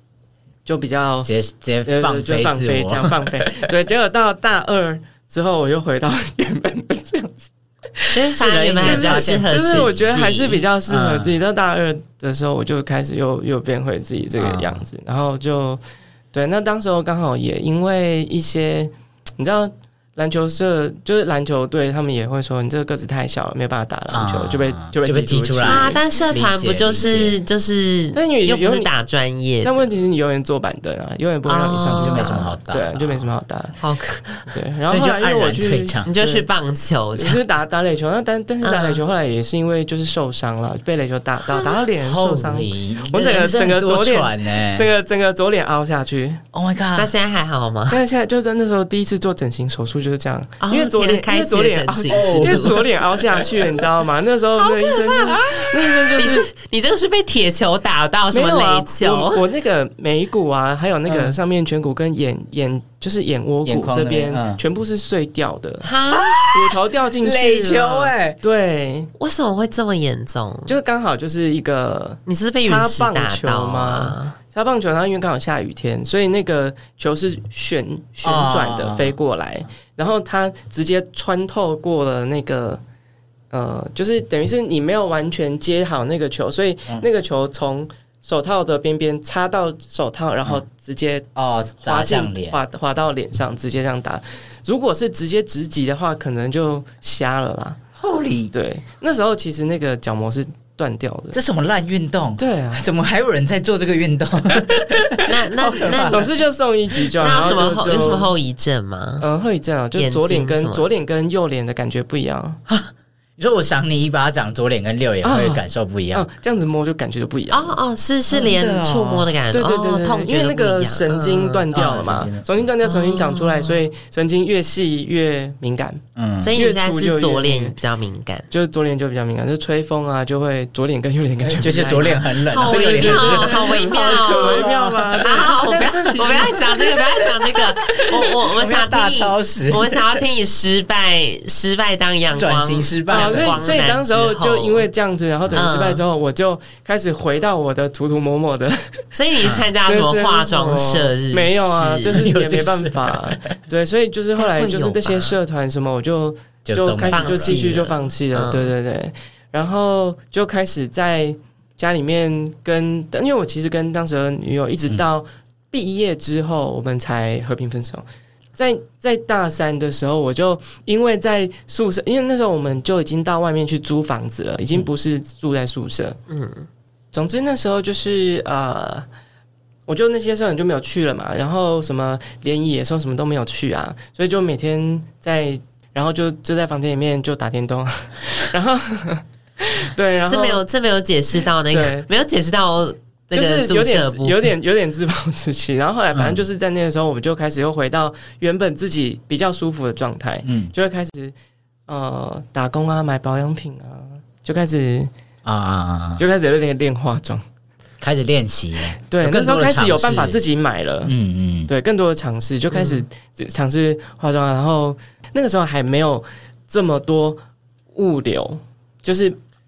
就比较直接直接对放对就飞放自飞，这我，样放飞。 对，结果到大二之后，我又回到原本的这样子，就是反正你们还是要适合 就是我觉得还是比较较适嗯合自己。到大二的时候，我就开始又又变回自己这个嗯样子，然后就对。那当时候刚好也因为一些，你知道。篮球社就是篮球队，他们也会说你这个个子太小了，没有办法打篮球，啊就被就被就被踢出来啊，但社团不就理是就是，但有又不有是你，打专业的但，问题是你永远坐板凳啊，永远不会让你上哦就去打，没什么好打的，对，就没什么好打。好可， 对，所然后以后就来因为黯我然去退场你。就去棒球这只样，是打打垒球，那但但是打嗯垒球后来也是因为就是受伤了，被垒球打到打到脸受伤， Holy，我整个人生整个多左脸喘呢这个整个左脸凹下去。 ，Oh my 那 God，现在还好 吗？但是现在就是那时候第一次做整形手术就是这样，哦因为左脸天啊因为左脸开凹，启了整形因为之路左脸凹下去，你知道吗？那时候那个医生就是那医生就你是哎是你这个是被铁球打到什没么有啊垒，球？我我那个眉骨啊，还有那个嗯上面颧骨跟眼眼就是眼窝眼骨眶那这边边嗯全部是碎掉的，哈，骨头掉进去了垒球哎对，为什么会这么严重？就是刚好就是一个你是被陨石打擦棒球到吗吗？擦棒球，然后因为刚好下雨天，所以那个球是旋旋转的啊飞过来，然后它直接穿透过了那个。呃，就是等于是你没有完全接好那个球，所以那个球从手套的边边擦到手套，然后直接哦，滑砸进向脸，滑滑到脸上，直接这样打。如果是直接直击的话，可能就瞎了啦。 Holy，对，那时候其实那个角膜是断掉的。这什么烂运动？ 对啊，怎么还有人在做这个运动？ 那那那总之就送一急救，那然有什后么就后就有什么后遗症吗？嗯，会这样，就眼左脸睛什跟么左脸跟右脸的感觉不一样。你说我赏你一巴掌，左脸跟右脸会感受不一样嗯，，这样子摸就感觉就不一样。哦哦，是是连真的哦触摸的感觉，对对对哦对痛对，觉因为都那不个一样神经嗯断掉了嗯嘛嗯嗯，神经断掉，神经长出哦来，所以神经越细越敏感，嗯，所以你现在是左脸越比较敏感。就是左脸就比较敏感，就是吹风啊，就会左脸跟右脸感觉 就是左 脸很冷，然好后右微脸妙很热，好微妙，可微妙吧？ 对啊！我不要，但但其我不实要讲这个，不要讲这个。我我我想听大你，超时， 我想要听你失败，失败当阳光，转型失败啊，阳所光以所以男当时候之后嗯就因为这样子，然后整个失败之后，我就开始回到我的涂涂抹抹的所以你参加什 么化妆社日？没有啊，就是 也有这没事办法，对，所以就是后来就是这些社团什么，我就就动开始漫就继续就了放弃嗯了，对对对，然后就开始在家里面跟，因为我其实跟当时的女友一直到毕业之后，我们才和平分手。在在大三的时候，我就因为在宿舍，因为那时候我们就已经到外面去租房子了，已经不是住在宿舍。嗯，总之那时候就是呃，我就那些社团就没有去了嘛，然后什么联谊、野兽什么都没有去啊，所以就每天在，然后就就在房间里面就打电动， 然后对，然后这没有这没有解释到那个对，没有解释到那就个是宿舍有点部有点有点自暴自弃，然后后来反嗯正就是在那个时候，我们就开始又回到原本自己比较舒服的状态，嗯就会开始呃打工啊，买保养品啊，就开始啊啊啊啊，就开始练练化妆，开始练习了，对有，更那时候多的开始有尝办法试自己买了，嗯嗯，对，更多的尝试，就开始嗯尝试化妆啊，然后那个时候还没有这么多物流，就是嗯